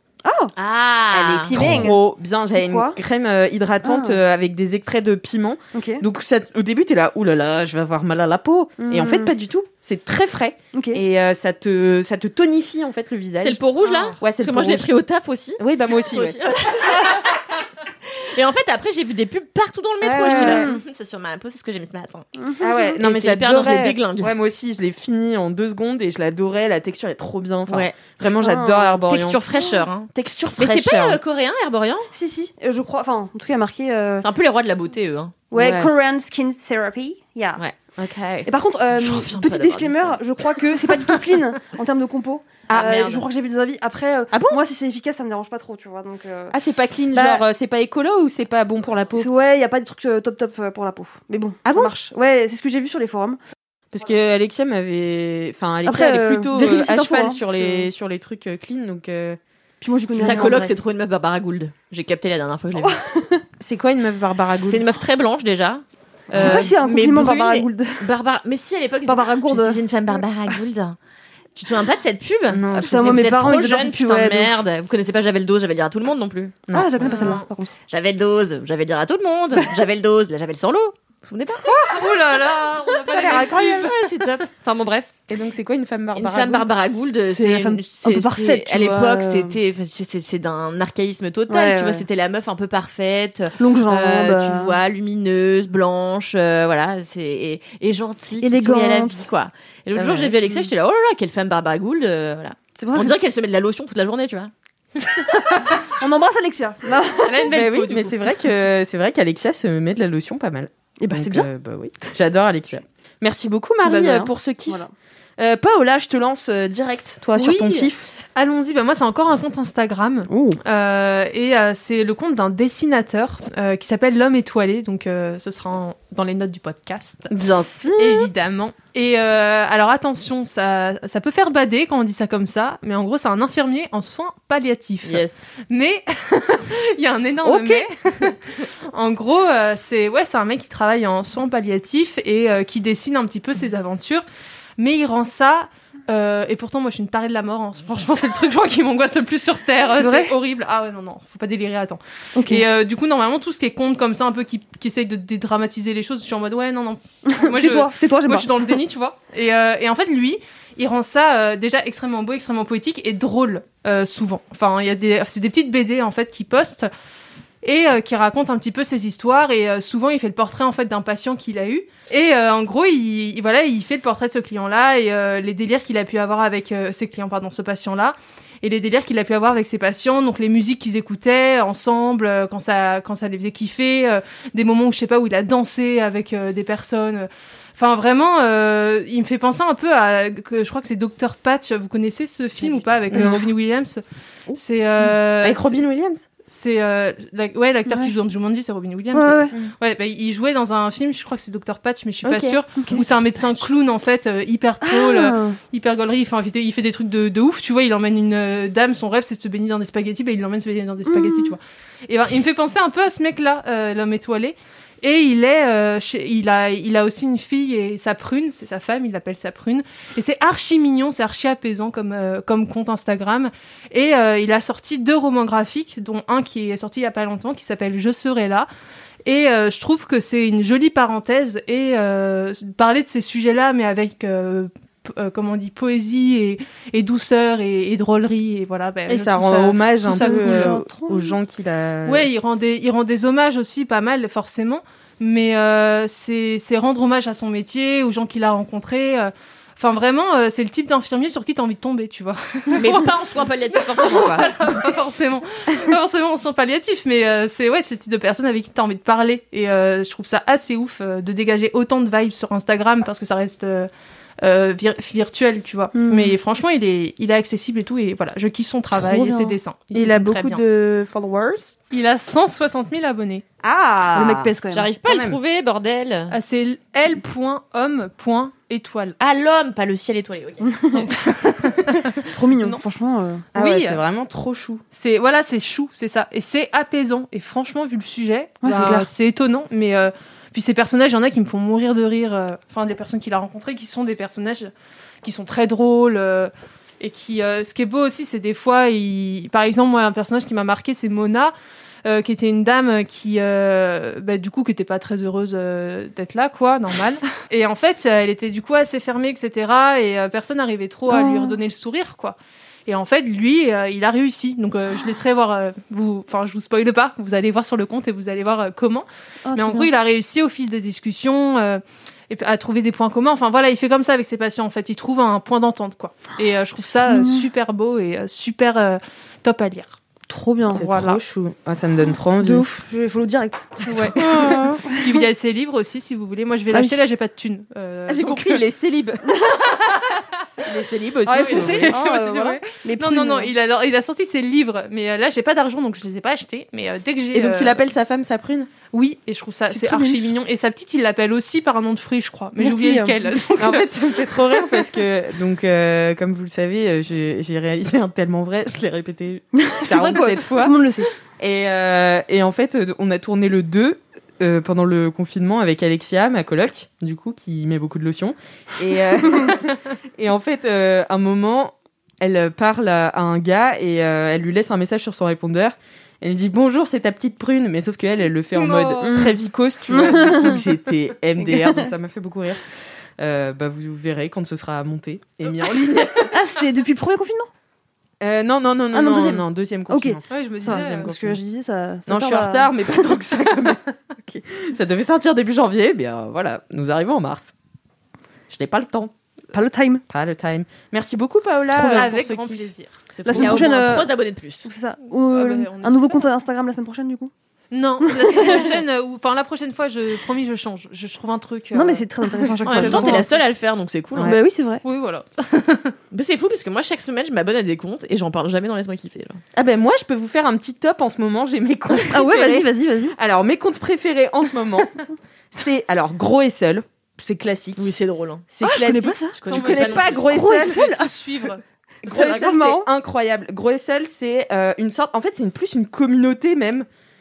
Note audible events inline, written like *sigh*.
Ah Elle est bilingue. Trop bien, C'est j'avais une quoi crème euh, hydratante Ah. euh, avec des extraits de piment. Ok. Donc ça, au début, t'es là, oulala, là là, je vais avoir mal à la peau. Et en fait, Mhm. Mm. pas du tout. C'est très frais Ok. et euh, ça te ça te tonifie en fait le visage. C'est le pot rouge là Ouais, Ah. c'est Parce le que moi pot je l'ai rouge. pris au taf aussi. Oui, bah moi aussi. Toi ouais. aussi. *laughs* Et en fait, après, j'ai vu des pubs partout dans le métro. Ouais, je dis, ouais, là, Hum, c'est sur ma peau, c'est ce que j'ai mis ce matin. Ah ouais, non Et mais c'est hyper dangereux, j'adorais. je les déglingue. Ouais, moi aussi, je l'ai fini en deux secondes et je l'adorais. La texture est trop bien. Enfin, ouais. Vraiment, Putain. j'adore Herborian. Texture fraîcheur. hein. texture Mais c'est pas euh, fraîcheur. coréen, Herborian Si, si, euh, je crois. Enfin, en tout cas, marqué. euh, C'est un peu les rois de la beauté, eux. hein. Ouais, Ouais. Korean Skin Therapy. Yeah. Ouais. Et par contre, euh, Je reviens pas petit d'avoir dit disclaimer, ça. je crois que c'est pas du tout clean *laughs* en termes de compo. Ah, Euh, merde. je crois que j'ai vu des avis. Après, euh, Ah bon moi, si c'est efficace, ça me dérange pas trop, tu vois. Donc, euh, Ah, c'est pas clean, Bah- genre euh, c'est pas écolo ou c'est pas bon pour la peau c'est- ouais, il y a pas de trucs euh, top top euh, pour la peau. Mais bon, Ah ça bon marche. Ouais, c'est ce que j'ai vu sur les forums. Parce que Alexia m'avait. Enfin, Alexia, Après, elle est euh, plutôt vérifie euh, cette à info, cheval hein, sur, parce les, sur les trucs euh, clean. Donc, euh, Puis moi, j'y connais Ta rien, en coloc, vrai. c'est trop une meuf Barbara Gould. J'ai capté la dernière fois que je l'ai vue. c'est quoi une meuf Barbara Gould C'est une meuf très blanche déjà. Je sais Euh, pas si c'est un mais compliment brune Barbara et- Gould. Barbara... Mais si, à l'époque, ils Barbara Je Gourde. suis une femme Barbara Gould. Tu te souviens pas de cette pub Non. Ah, Putain, vous moi, mes êtes parents, trop ils adorent jeune, cette pub, putain, ouais, de merde. Vous connaissez pas J'avais le dose, j'avais le dire à tout le monde non plus. Non. Ah, j'appelle pas celle-là, par contre. J'avais le dose, j'avais le dire à tout le *laughs* monde. J'avais le dose, là j'avais le sans l'eau. Vous vous souvenez pas Oh là là, on a pas l'air incroyable. Ouais, c'est top. Enfin bon, bref. Et donc, c'est quoi une femme Barbara une femme Gould Barbara Gould, C'est la une- femme un c'est- peu parfaite, c'est- tu À vois. l'époque, c'était, enfin, c'est- c'est c'est d'un archaïsme total. Ouais, tu vois, ouais. c'était la meuf un peu parfaite, euh, Longue jambe. tu vois, lumineuse, blanche, euh, voilà, c'est et, et gentille, qui Élégante. Mm. sourit à la vie, quoi. Et l'autre Ah jour, ouais. j'ai vu Alexia, j'étais là, oh là là, quelle femme Barbara Gould, euh, voilà. C'est On pour ça dirait qu'elle se met de la lotion toute la *laughs* journée, tu vois. qu'on embrasse Alexia. *laughs* Non. Elle a une Bah oui, mais c'est vrai que c'est vrai qu'Alexia se met de la lotion pas mal. Et bah, c'est bien. bah oui, j'adore Alexia. Merci beaucoup Bah, Marie de rien. euh, pour ce kiff. Voilà. Euh, Paola, je te lance euh, direct toi sur Oui. ton kiff. Allons-y, bah, moi c'est encore un compte Instagram. Euh, et euh, c'est le compte d'un dessinateur euh, qui s'appelle L'homme étoilé. Donc euh, ce sera en- dans les notes du podcast. Bien sûr. Évidemment. Et euh, alors attention, ça, ça peut faire bader quand on dit ça comme ça, mais en gros, c'est un infirmier en soins palliatifs. Yes. Mais *laughs* il y a un énorme Ok. mais. *laughs* en gros, euh, c'est ouais, c'est un mec qui travaille en soins palliatifs et euh, qui dessine un petit peu ses aventures, mais il rend ça. euh, et pourtant, moi, je suis une tarée de la mort. hein. Franchement, c'est le truc je crois, qui m'angoisse le plus sur terre. C'est Euh, vrai C'est horrible. Ah ouais, non, non, faut pas délirer. Attends. Ok. Et euh, du coup, normalement, tout ce qui est conte comme ça, un peu qui, qui essaye de dédramatiser les choses, je suis en mode ouais, *laughs* non, non. Moi, je, Tais-toi, tais-toi, j'aime moi, pas. je suis dans le déni, tu vois. Et, euh, et en fait, lui, il rend ça euh, déjà extrêmement beau, extrêmement poétique et drôle, euh, souvent. Enfin, il y a des, c'est des petites BD, en fait, qui postent et euh, qui racontent un petit peu ses histoires. Et euh, souvent, il fait le portrait, en fait, d'un patient qu'il a eu. Et euh, en gros, il, il- voilà, il fait le portrait de ce client-là et euh, les délires qu'il a pu avoir avec euh, ses clients, pardon, ce patient-là. Et les délires qu'il a pu avoir avec ses patients, donc les musiques qu'ils écoutaient ensemble, euh, quand ça, quand ça les faisait kiffer, euh, des moments où je sais pas où il a dansé avec euh, des personnes. Enfin, vraiment, euh, il me fait penser un peu à. que je crois que c'est Dr. Patch. Vous connaissez ce film ou pas avec euh, Non. Robin Williams C'est. euh, Avec Robin Williams. C'est. euh, la- ouais, l'acteur qui joue dans Jumanji, c'est Robin Williams. Ouais, ouais. Ouais, bah, il jouait dans un film, je crois que c'est Dr. Patch, mais je suis Ok. pas sûre, où c'est un médecin clown en fait, euh, hyper troll, euh, Ah. hyper gaulerie, enfin, il fait, il fait des trucs de, de ouf, tu vois, il emmène une euh, dame, son rêve c'est de se baigner dans des spaghettis, bah, il l'emmène se baigner dans des spaghettis, tu vois. Et ben, il me fait penser un peu à ce mec-là, euh, l'homme étoilé, et il est, euh, chez- il, a, il a aussi une fille et sa prune, c'est sa femme, il l'appelle sa prune, et c'est archi mignon, c'est archi apaisant comme, euh, comme compte Instagram, et euh, il a sorti deux romans graphiques, dont un qui est sorti il y a pas longtemps, qui s'appelle Je serai là, et euh, je trouve que c'est une jolie parenthèse et euh, parler de ces sujets-là, mais avec euh, p- euh, comment on dit poésie et, et douceur et, et drôlerie et voilà. ben, Et je ça trouve rend hommage un ça peu me euh, concentre aux gens qu'il a. Ouais, il rend des il rend des hommages aussi pas mal forcément, mais euh, c'est c'est rendre hommage à son métier, aux gens qu'il a rencontrés. euh. Enfin vraiment, euh, c'est le type d'infirmier sur qui t'as envie de tomber, tu vois. *laughs* *laughs* Mais pas en soins palliatifs forcément, quoi. pas forcément, pas forcément en soins palliatifs, mais euh, c'est ouais, c'est le type de personne avec qui t'as envie de parler. Et euh, je trouve ça assez ouf euh, de dégager autant de vibes sur Instagram parce que ça reste euh, euh, vir- virtuel, tu vois. Mm. Mais franchement, il est, il est accessible et tout. Et voilà, je kiffe son travail et bien. ses dessins. Et il a dessine très beaucoup bien. de followers. Il a 160 000 abonnés. Ah. Le mec pèse quand même. J'arrive pas à Quand le même. trouver, bordel. Ah, c'est l.homme.étoile. Ah, l'homme, pas le ciel étoilé, ok. Mm. Ah, Trop mignon, Non. franchement. euh, Ah Oui. ouais, c'est vraiment trop chou. C'est voilà, c'est chou, c'est ça, et c'est apaisant. Et franchement, vu le sujet, Ouais, bah, c'est clair. c'est étonnant. Mais euh, puis ces personnages, il y en a qui me font mourir de rire. euh, Enfin, des personnes qu'il a rencontrées, qui sont des personnages qui sont très drôles. euh, Et qui, euh, ce qui est beau aussi, c'est des fois, il- par exemple, moi, un personnage qui m'a marqué, c'est Mona, euh, qui était une dame qui, euh, bah, du coup, qui était pas très heureuse euh, d'être là, *laughs* quoi, normal. Et en fait, euh, elle était du coup assez fermée, etc. Et euh, personne n'arrivait trop à Oh. lui redonner le sourire, quoi. Et en fait, lui, euh, il a réussi. Donc, euh, je laisserai voir. euh, vous, enfin, je vous spoile pas. Vous allez voir sur le compte et vous allez voir euh, comment. Ah, Mais en gros, il a réussi au fil des discussions. euh, et puis à trouver des points communs. Enfin voilà, il fait comme ça avec ses patients. En fait, il trouve un point d'entente quoi. Et euh, je trouve ça euh, super beau et euh, super euh, top à lire. Trop bien. C'est Voilà. trop chou. Ah, ça me donne trop envie. De ouf, il faut le direct. Puis il y a ses livres aussi si vous voulez. Moi, je vais Ah l'acheter oui. là. J'ai pas de thune. Euh, Ah, J'ai donc- compris, il est célib. *laughs* il est célib aussi. *laughs* Ah, si oui, vous c'est- *laughs* voulez. c'est euh, vrai. voilà. Les Non, prunes. non, non, il a, il a sorti ses livres, mais euh, là j'ai pas d'argent donc je les ai pas achetés. Mais euh, dès que j'ai. Et donc, euh, il appelle sa femme sa prune Oui, et je trouve ça C'est c'est trop archi mignon. mignon. Et sa petite, il l'appelle aussi par un nom de fruit, je crois. Mais j'ai Merci, oublié hein. lequel. *laughs* donc, En fait, ça me fait trop rire parce que, donc, euh, comme vous le savez, euh, j'ai j'ai réalisé un tellement vrai, je l'ai répété C'est 47 vrai quoi. fois. Tout le monde le sait. Et, euh, et en fait, euh, on a tourné le 2 euh, pendant le confinement avec Alexia, ma coloc, du coup, qui met beaucoup de lotion. Et, *laughs* euh, et en fait, euh, un moment, elle parle à, à un gars et euh, elle lui laisse un message sur son répondeur. Elle lui dit bonjour, c'est ta petite prune, mais sauf qu'elle, elle le fait en Non. mode très vicose, tu vois. Du coup, *laughs* J'étais MDR, donc ça m'a fait beaucoup rire. Euh, bah, vous verrez quand ce sera monté et mis en *laughs* ligne. Ah, c'était depuis le premier confinement Euh, non, non, non, non, Ah non, non, deuxième. non, deuxième confinement. ouais, je me disais. Ça, euh, Parce que je disais ça. ça Non, je suis tarde en à- retard, mais pas tant que ça. quand *laughs* même. Ok. Ça devait sortir début janvier, eh bien voilà, nous arrivons en mars. Je n'ai pas le temps, Pas le time. pas le time. Merci beaucoup Paola. euh, pour Ah, avec ce grand kiff. plaisir. C'est La trop Il y bien. semaine a au moins prochaine, euh, trois abonnés de plus. C'est ça. Ou, euh, bah, on un nouveau espère. compte Instagram la semaine prochaine, du coup Non, la semaine prochaine, euh, ou- enfin la prochaine fois, je promis, je change. Je trouve un truc. euh, Non, mais c'est très intéressant à chaque En fois. même temps, t'es la seule à le faire, donc c'est cool. hein. Bah oui, c'est vrai. Oui, voilà. Mais c'est fou parce que moi, chaque semaine, je m'abonne à des comptes et j'en parle jamais dans Laisse-moi kiffer. là. Ah ben moi, je peux vous faire un petit top en ce moment. J'ai mes comptes. Ah ouais, préférés. vas-y, vas-y, vas-y. Alors mes comptes préférés en ce *laughs* moment, c'est alors Gros et Seul, c'est classique. Oui, c'est drôle. hein. C'est Ah, Je connais classique. pas ça. Je Tu Non, connais non pas plus. Gros et Gros et Seul Seul Tout suivre. Gros et Seul, marrant. c'est incroyable. Gros et Seul, c'est euh, une sorte. En fait, c'est une- plus une communauté même.